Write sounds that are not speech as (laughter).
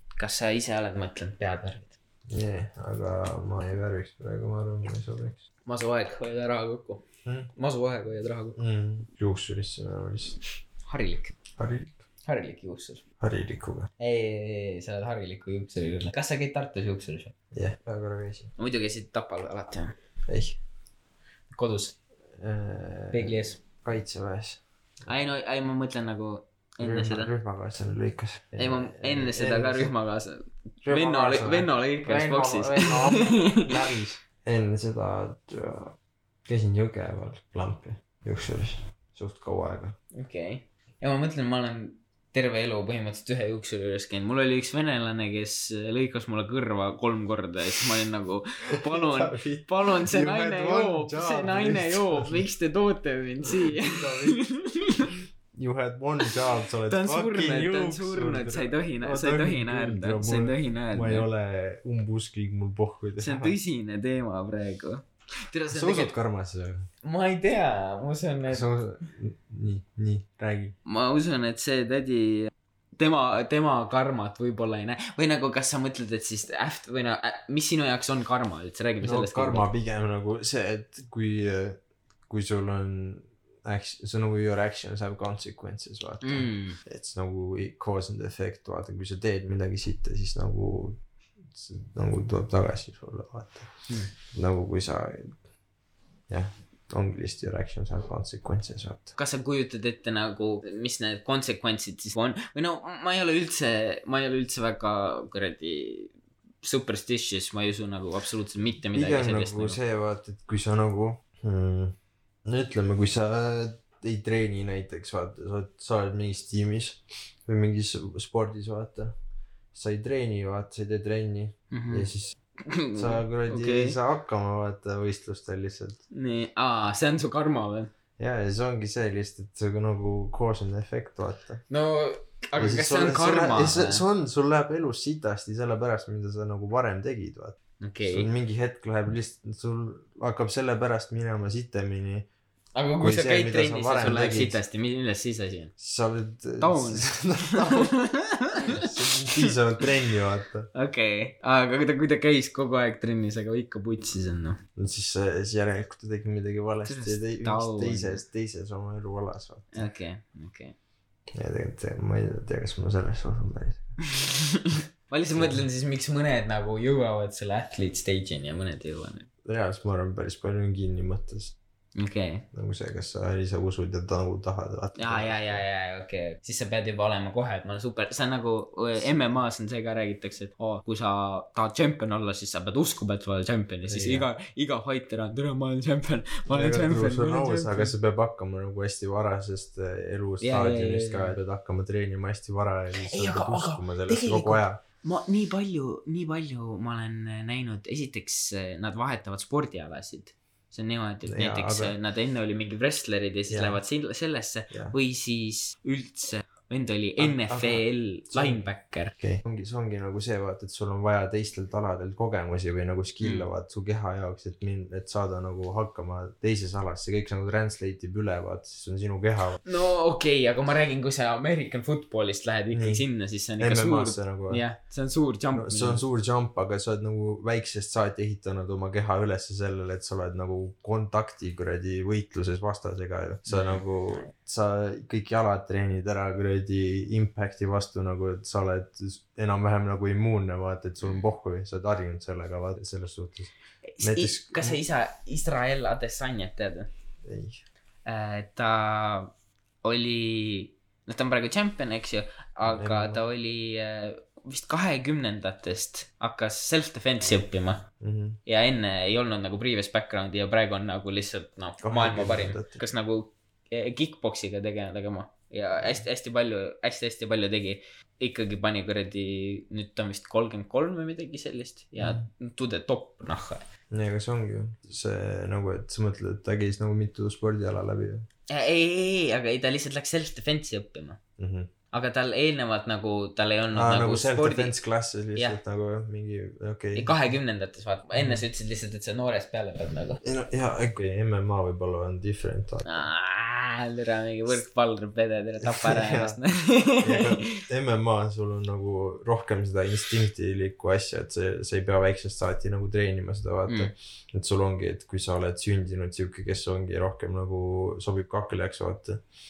kas sa ise oled mõtlenud pead värvid ? nii , aga ma ei värviks praegu , ma arvan , ma ei sobiks masuaeg , hoiad raha kokku . mm. . masuaeg , hoiad raha kokku . Mm. juuksurisse me oleme lihtsalt harilik , harilik , harilik juuksur . harilikuga . ei , ei , ei , sa oled hariliku juuksuri küll . kas sa käid Tartus juuksuris või ? jah yeah. , väga korra käisin . muidu käisid Tapal alati või ? ei kodus , äh, . peegli ees . Äh, kaitseväes . ei no , ei ma mõtlen nagu enne seda . rühmakaaslane lõikas . ei ma enne seda ka . rühmakaaslane , Rühma venna , kaasa- venna oli ikka üks boksis . läbis . enne seda tõ- käisin Jõgeval lampi juuksuris suht kaua aega . okei , ja ma mõtlen , ma olen terve elu põhimõtteliselt ühe juuksuri juures käinud , mul oli üks venelane , kes lõikas mulle kõrva kolm korda ja siis ma olin nagu palun , palun , see You had naine one joob , see job, naine lihtsalt. joob , miks te toote mind siia ? You had one job , sa oled ta on surnud , ta on surnud , sa ei tohi , sa ei tohi naerda , sa ei tohi ma ei naerda . ole umbusklik , mul pohhu ei see on . tõsine teema praegu . tere , see sa on usud tegelikult , karmasse või ? ma ei tea , ma usun , et sa usud , nii , nii , räägi . ma usun , et see tädi , tema , tema karmat võib-olla ei näe või nagu , kas sa mõtled , et siis äht- või no ä- mis sinu jaoks on karma üldse , räägime no sellest . karma . pigem nagu see , et kui , kui sul on action , see on nagu your actions have consequences vaata mm. . Mm. et see nagu cause and effect vaata , kui sa teed midagi sitta , siis nagu , nagu tuleb tagasi sulle vaata Mm. mm. . nagu kui sa , jah , ongi lihtsalt your actions have consequences vaata . kas sa kujutad ette nagu , mis need konsekventsid siis on või no ma ei ole üldse , ma ei ole üldse väga kuradi superstitious , ma ei usu nagu absoluutselt mitte midagi pigem sellist nagu . see vaata , et kui sa nagu mm, , no ütleme , kui sa ei treeni näiteks vaata , sa oled , sa oled mingis tiimis või mingis spordis vaata . sa ei treeni vaata , sa ei tee trenni mm. ja siis sa kuradi okay. Mhm. Hmm, Okei. ei saa hakkama vaata võistlustel lihtsalt . nii , aa , see on su karma või ? ja , ja see ongi see lihtsalt , et see on nagu cause and effect vaata . no , aga kas see on karma see või ? see on , sul läheb elus sitasti sellepärast , mida sa nagu varem tegid vaata . okei sul , mingi hetk läheb lihtsalt , sul hakkab sellepärast minema sitemini aga kui kui sa see, käid mida sa trennis ja varem sul läheb tegid. sitasti , milles siis asi on ? (laughs) sa oled . (laughs) Taun. piisavalt trenni vaata . okei , aga kui ta , kui ta käis kogu aeg trennis , aga ikka putsis on noh . siis , siis järelikult ta tegi midagi valesti ja tei- , Taun. mingis teises , teises oma elualas vaata . okei , (laughs) okei . ja tegelikult see- ma ei tea , kas ma sellesse usun päris . ma lihtsalt mõtlen siis , miks mõned nagu jõuavad selle athlete stage'ini ja mõned ei jõua . reaalselt ma arvan , päris palju on kinni mõttes okei , nagu see , kas sa ise usud ja ta nagu tahad ja , vaata . ja , ja , ja , okei , siis sa pead juba olema kohe , et ma olen super , see on nagu eh, MM-as on see ka räägitakse , et oo , kui sa tahad tšempion olla , siis sa pead uskuma , et sa oled tšempion ja siis Ei, iga , iga fighter on , tere , ma olen tšempion , ma olen tšempion , ma olen aga tšempion . nagu see peab hakkama nagu hästi varasest eh, ja, elustaadiumist ka ja. , et pead hakkama treenima hästi vara ja siis Ei, aga- sa pead aga uskuma sellesse kogu tegelikult- aja . ma nii palju , nii palju ma olen äh, näinud , esiteks äh, nad vahetavad spordialasid . see on niimoodi , et Jaa, näiteks aga- aga... nad enne olid mingid wrestlerid ja siis Jaa. ja. lähevad sil- sellesse Jaa. või siis üldse , vend oli Aga- NFL see on- linebacker . okei okay. , ongi , see ongi nagu see vaata , et sul on vaja teistelt aladelt kogemusi või nagu skill'e Mm. vaata su keha jaoks , et min- , et saada nagu hakkama teises alas , see kõik nagu translate ib üle vaata , siis on sinu keha . no okei okay, , aga ma räägin , kui sa American football'ist lähed ikkagi Nii. sinna , siis see on ikka suur , MM-asse nagu . jah , see on suur jump No, see on . suur jump , aga sa oled nagu väiksest saati ehitanud oma keha üles sellele , et sa oled nagu kontakti kuradi võitluses vastasega ju . sa Mm. nagu , sa kõik jalad treenid ära kuradi impact'i vastu nagu , et sa oled enam-vähem nagu immuunne , vaata , et sul on pohhu ja sa oled harjunud sellega , vaata selles suhtes . näiteks- kas sa isa , Israel Adesanjat tead või ? ei , Äh, ta oli , noh , ta on praegu tšempion , eks ju , aga Ei, ta oli äh, vist kahekümnendatest hakkas self-defense'i õppima mm . ja enne ei olnud nagu previous background'i ja praegu on nagu lihtsalt noh , maailma parim , Kahekümnendates. kas nagu eh, kick-poksiga tege- , tegema ja hästi-hästi palju hästi, , hästi-hästi palju tegi . ikkagi pani kuradi , nüüd ta on vist kolmkümmend kolm või midagi sellist ja to the top noh . -hmm. nii , aga see ongi ju see nagu , et sa mõtled , et ta käis nagu mitu spordiala läbi ju ei , ei , ei , aga ei , ta lihtsalt läks self-defense'i õppima mm . -hmm. aga tal eelnevalt nagu tal ei olnud aa , nagu, nagu spordi , self-defense classes lihtsalt nagu jah , mingi okei okay. . kahekümnendates vaata , enne sa ütlesid lihtsalt , et sa noorest peale pead nagu . ei no jaa , äkki MMA võib-olla on different . (laughs) ära mingi võrkpallur pede , tere tapa ära Jaa. ennast . MMA sul on nagu rohkem seda instinktilikku asja , et see , sa ei pea väiksest saati nagu treenima seda vaata mm. . et sul ongi , et kui sa oled sündinud sihuke , kes ongi rohkem nagu sobib kaklejaks vaata ,